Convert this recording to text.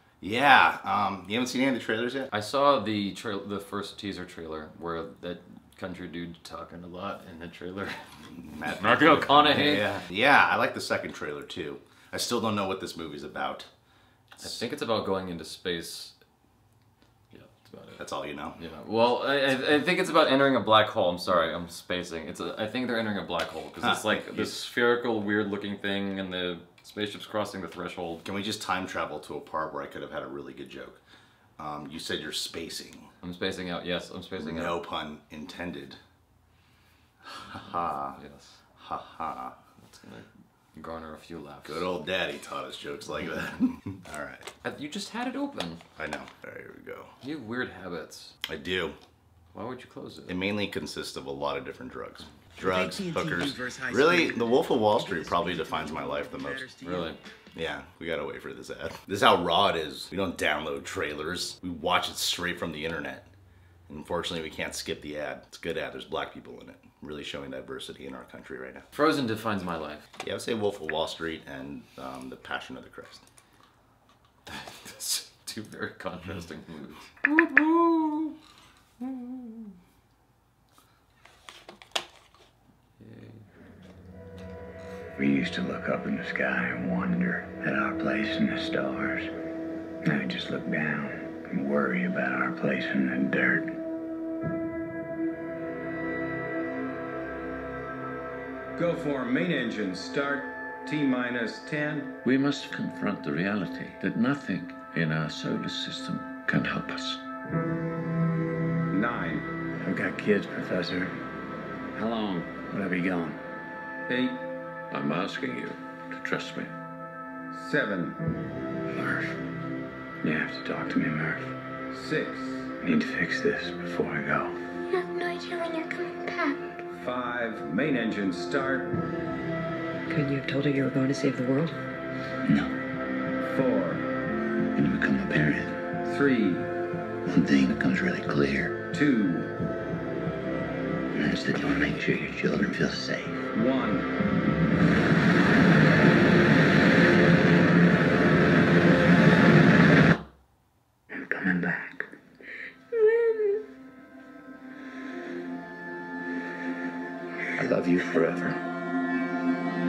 Yeah, um, you haven't seen any of the trailers yet? I saw the trail, the first teaser trailer where that country dude talking a lot in the trailer. Matt Matthew McConaughey. Yeah, yeah, I like the second trailer too. I still don't know what this movie's about. I think it's about going into space. Yeah, that's about it. That's all you know. Yeah. Well, I, I think it's about entering a black hole. I'm sorry, I'm spacing. It's a, I think they're entering a black hole because it's like this spherical, weird-looking thing, and the spaceship's crossing the threshold. Can we just time travel to a part where I could have had a really good joke? Um, you said you're spacing. I'm spacing out. Yes, I'm spacing out. No pun intended. Ha ha. Yes. Ha ha. It's gonna garner a few laughs. Good old daddy taught us jokes like that. All right. Uh, You just had it open. I know. All right, here we go. You have weird habits. I do. Why would you close it? It mainly consists of a lot of different drugs. Drugs, hookers. Really. The Wolf of Wall Street probably defines my life the most. Really? Yeah, we gotta wait for this ad. This is how raw it is. We don't download trailers. We watch it straight from the internet. Unfortunately, we can't skip the ad. It's a good ad. There's black people in it. Really showing diversity in our country right now. Frozen defines my life. Yeah, I would say Wolf of Wall Street and um, The Passion of the Christ. That's two very contrasting movies. We used to look up in the sky and wonder at our place in the stars. Now we just look down and worry about our place in the dirt. Go for main engine start. T minus 10. We must confront the reality that nothing in our solar system can help us. 9. I've got kids, Professor. How long? Will I be gone? 8. I'm asking you to trust me. 7. Murph. You have to talk to me, Murph. 6. I need to fix this before I go. You have no idea when you're coming back. 5. Main engine start. Couldn't you have told her you were going to save the world? No. 4. When you become a parent, 3. one thing becomes really clear. 2. And that you want to make sure your children feel safe. 1. I'm coming back. I love you forever.